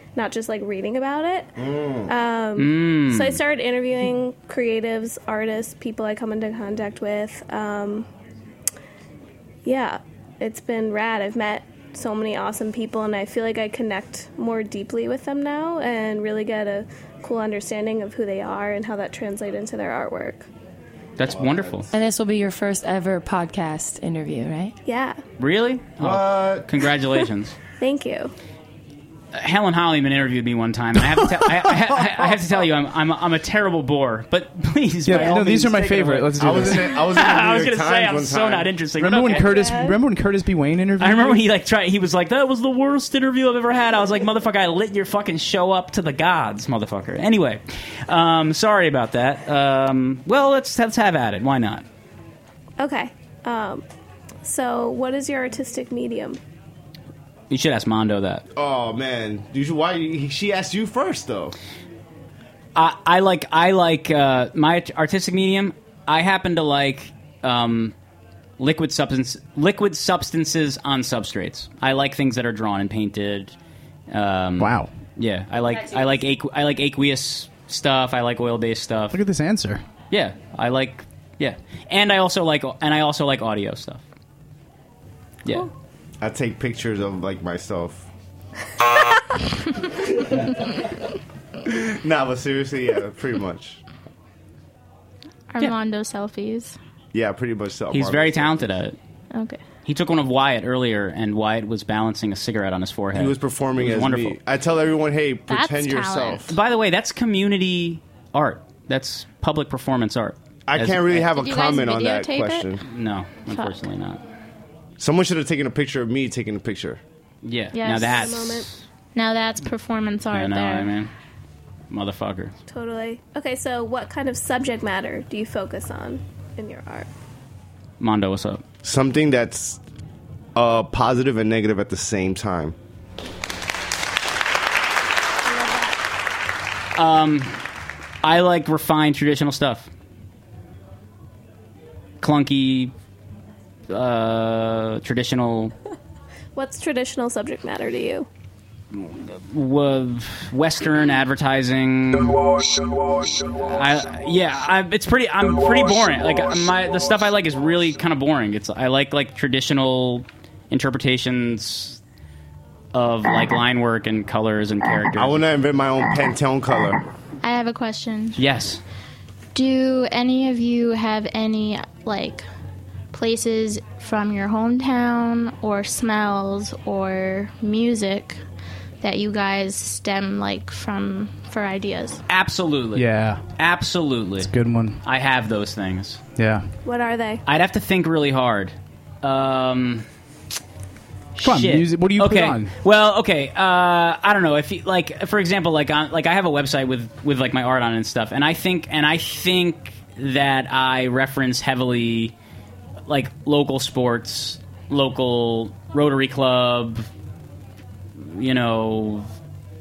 not just like reading about it. Um, Mm. So I started interviewing creatives, artists, people I come into contact with. Um, yeah, it's been rad. I've met so many awesome people, and I feel like I connect more deeply with them now and really get a cool understanding of who they are and how that translates into their artwork. That's wonderful. And this will be your first ever podcast interview, right? Yeah, Really? Oh, congratulations. thank you. Helen Hollyman interviewed me one time. And I have to, tell I, I, I have to tell you, I'm, I'm, a, I'm a terrible bore. But please, Yeah, by all no, these means, are my take it away. favorite. Let's do this. I was gonna say I'm so not interesting. but Remember when okay. Curtis? Remember when Curtis B. Wayne interviewed? I remember when you? he like tried. He was like, "That was the worst interview I've ever had." I was like, "Motherfucker, I lit your fucking show up to the gods, motherfucker." Anyway, um, sorry about that. Um, well, let's let's have at it. Why not? Okay, um, so what is your artistic medium? You should ask Mondo that. Oh man, you should, why he- she asked you first though? I, I like I like uh, my artistic medium. I happen to like um, liquid substance liquid substances on substrates. I like things that are drawn and painted. Um, wow. Yeah, I like I like aqu- I like aqueous stuff. I like oil based stuff. Look at this answer. Yeah, I like yeah, and I also like and I also like audio stuff. Yeah. I take pictures of like myself. nah, but seriously, yeah, pretty much. Armando selfies. Yeah, pretty much. So. He's very talented at it. Okay. He took one of Wyatt earlier, and Wyatt was balancing a cigarette on his forehead. He was performing It was as wonderful. me. I tell everyone, hey, That's pretend yourself. By the way, that's community art. That's public performance art. I As- can't really have a Did you guys comment on that videotape it? question. No, unfortunately not. Someone should have taken a picture of me taking a picture. Yeah. Yes. Now that's moment. Now that's performance art I know what there. I mean. Motherfucker. Totally. Okay, so what kind of subject matter do you focus on in your art? Mondo, what's up? Something that's uh, positive and negative at the same time. Um, I like refined traditional stuff. Clunky, uh, traditional, What's traditional subject matter to you? w- uh, Western advertising. uh, I, yeah, I, it's pretty. I'm pretty boring. Like my the stuff I like is really kind of boring. It's I like like traditional interpretations of like line work and colors and characters. I want to invent my own Pantone color. I have a question. Yes. Do any of you have any like places from your hometown or smells or music that you guys stem like from for ideas? Absolutely. Yeah. Absolutely. It's a good one. I have those things. Yeah. What are they? I'd have to think really hard. Um, Come on, shit. music- what do you put okay. on? Well, okay. Uh, I don't know if you, like for example, like on, like I have a website with with like my art on it and stuff, and I think and I think that I reference heavily like local sports, local Rotary Club, you know,